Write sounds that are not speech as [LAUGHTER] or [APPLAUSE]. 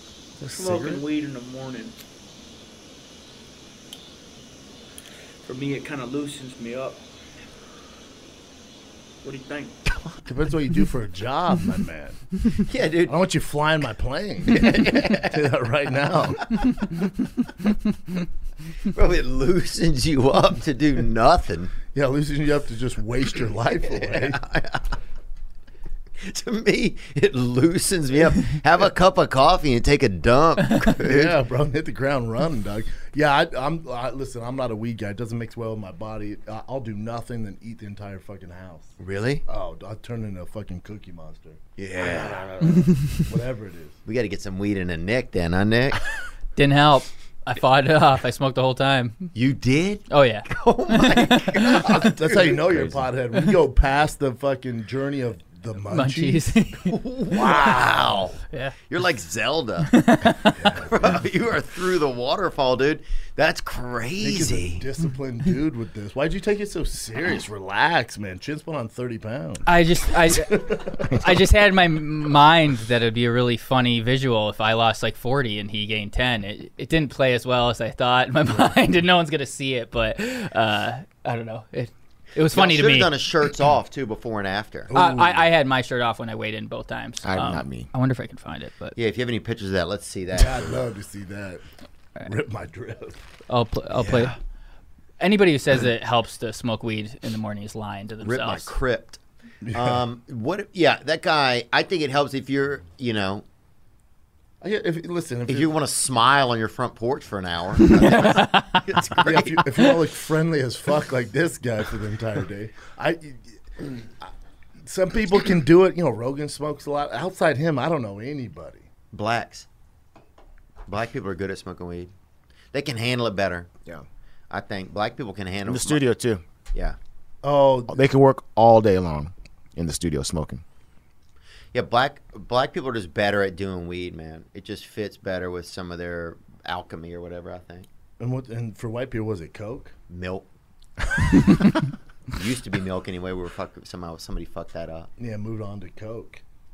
Smoking A cigarette? weed in the morning. For me, it kind of loosens me up. What do you think? Depends what you do for a job, my man. Yeah, dude. I want you flying my plane. Do [LAUGHS] that right now. Bro, it loosens you up [LAUGHS] to do nothing. Yeah, loosens you up to just waste your [LAUGHS] life away. to me, it loosens me up. Have a cup of coffee and take [LAUGHS] a dump. yeah, bro, hit the ground running, dog. Yeah, I, I'm. I, listen, I'm not a weed guy. It doesn't mix well with my body. I, I'll do nothing than eat the entire fucking house. Really? Oh, I turn into a fucking cookie monster. Yeah. whatever it [LAUGHS] is. We got to get some weed in a Nick then, [LAUGHS] huh, Nick? Didn't help. I fought it [LAUGHS] off. I smoked the whole time. You did? Oh yeah. [LAUGHS] Oh my [LAUGHS] god. That's how you know you're a pothead. When you go past the fucking journey of the munchies. [LAUGHS] Wow. Yeah. You're [LAUGHS] like Zelda. Bro, you are through the waterfall, dude. That's Nick is crazy. a disciplined dude with this. Why'd you take it so serious? Relax, man. Chin's put on 30 pounds. I just I I just had in my mind that it'd be a really funny visual if I lost like 40 and he gained 10. It, it didn't play as well as I thought in my [LAUGHS] mind, and no one's gonna see it. But uh, I don't know. It it was Y'all funny to should've me. done [CLEARS THROAT] a shirts off too before and after. Uh, I, I had my shirt off when I weighed in both times. Um, I- not me. I wonder if I can find it, but yeah, if you have any pictures of that, let's see that. Yeah, I'd love to see that. Rip my drip. I'll pl- I'll play. Anybody who says it helps to smoke weed in the morning is lying to Rip my themselves. crypt. Um, what? Yeah, that guy. I think it helps if you're, you know, Oh, Yeah, if, listen, if, if you're- you want to smile on your front porch for [LAUGHS] an hour. it's great. Yeah, if you, if you want to look friendly as fuck like this guy for the entire day, I. I- some people can do it. You know, Rogan smokes a lot. Outside him, I don't know anybody. blacks, black people are good at smoking weed. They can handle it better. Yeah, I think black people can handle in the it. studio too. Yeah. Oh, They can work all day long in the studio smoking. Yeah, black black people are just better at doing weed, man. It just fits better with some of their alchemy or whatever. I think And what? And for white people, was it Coke? [LAUGHS] milk. Used to be milk anyway. We were fuck somehow somebody fucked that up. Yeah, moved on to Coke.